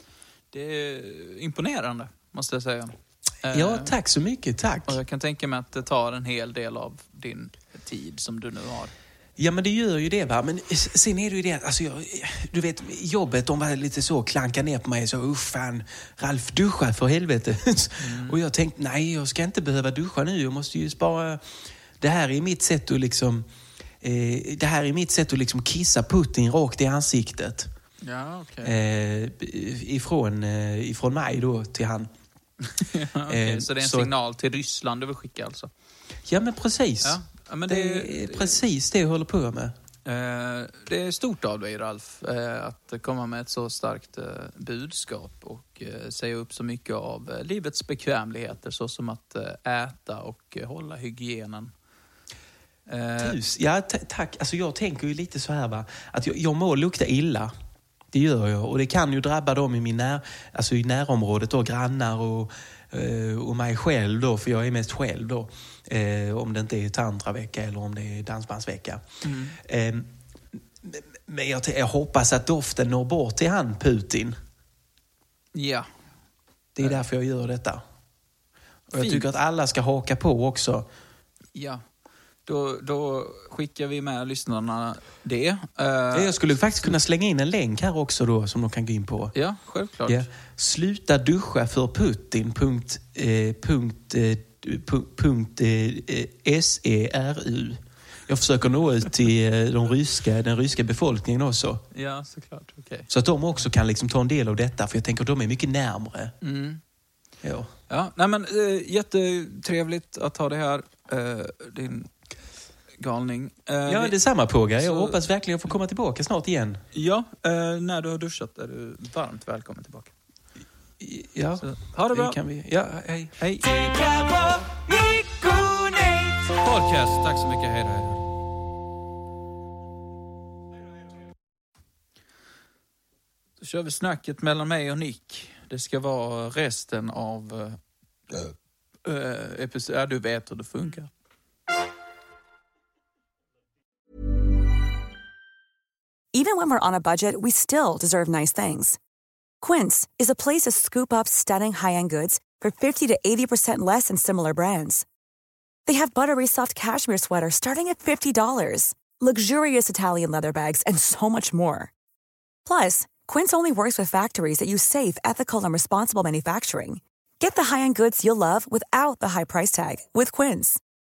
Det är imponerande, måste jag säga. Eh, Ja, tack så mycket. Tack. Och jag kan tänka mig att det tar en hel del av din tid som du nu har. Ja, men det gör ju det. va. Men sen är det ju det att, alltså, jag, du vet, jobbet, de var lite så, klanka ner på mig. Så, usch fan, Ralf, duscha för helvete. Och jag tänkte, nej, jag ska inte behöva duscha nu. Jag måste ju spara... Det här är mitt sätt att liksom... Eh, det här är mitt sätt att liksom kissa Putin rakt i ansiktet. Ja, okej. Eh, ifrån, eh, ifrån mig då till han. Okej, eh, så det är en så- signal till Ryssland du vill skicka alltså? Ja, men precis. Ja, ja, men det, det- är precis det jag håller på med. Eh, Det är stort av dig, Ralf, eh, att komma med ett så starkt eh, budskap och säga upp så mycket av livets bekvämligheter såsom att äta och hålla hygienen. Tus. Ja, ta- tack. Alltså jag tänker ju lite så här va, att jag, jag må lukta illa. Det gör jag. Och det kan ju drabba dem i, min när, alltså i närområdet, då, grannar och, och mig själv då, för jag är mest själv då. Eh, om det inte är tantravecka eller om det är dansbandsvecka. Eh, men jag, hoppas att doften når bort till han Putin. Ja, Det är därför jag gör detta. Och jag Fint. tycker att alla ska haka på också. ja. Då, då skickar vi med lyssnarna det. Eh, Jag skulle faktiskt kunna slänga in en länk här också då som de kan gå in på. Ja, självklart. Ja. Sluta duscha för Putin. Punkt, eh, punkt, eh, pu- punkt, eh, SERU. Jag försöker nå ut till eh, de ryska, den ryska befolkningen också. Ja, såklart. Okej. Så att de också kan liksom ta en del av detta, för jag tänker att de är mycket närmre. Mm. Ja. Ja, nej men eh, jättetrevligt att ha det här. Eh, din galning. Eh, Ja, vi- detsamma Påga. Jag Så- hoppas verkligen jag får komma tillbaka snart igen. Ja, eh, när du har duschat är du varmt välkommen tillbaka. Ja, Så, ha det bra. det kan vi. Ja, hej. Hej. Podcast. Tack så mycket. Hej då. Hej då. Då kör vi snacket mellan mig och Nick. Det ska vara resten av uh, episoden. Ja, du vet hur det funkar. Even when we're on a budget, we still deserve nice things. Quince is a place to scoop up stunning high-end goods for 50 to 80% less than similar brands. They have buttery soft cashmere sweaters starting at $50, luxurious Italian leather bags, and so much more. Plus, Quince only works with factories that use safe, ethical, and responsible manufacturing. Get the high-end goods you'll love without the high price tag with Quince.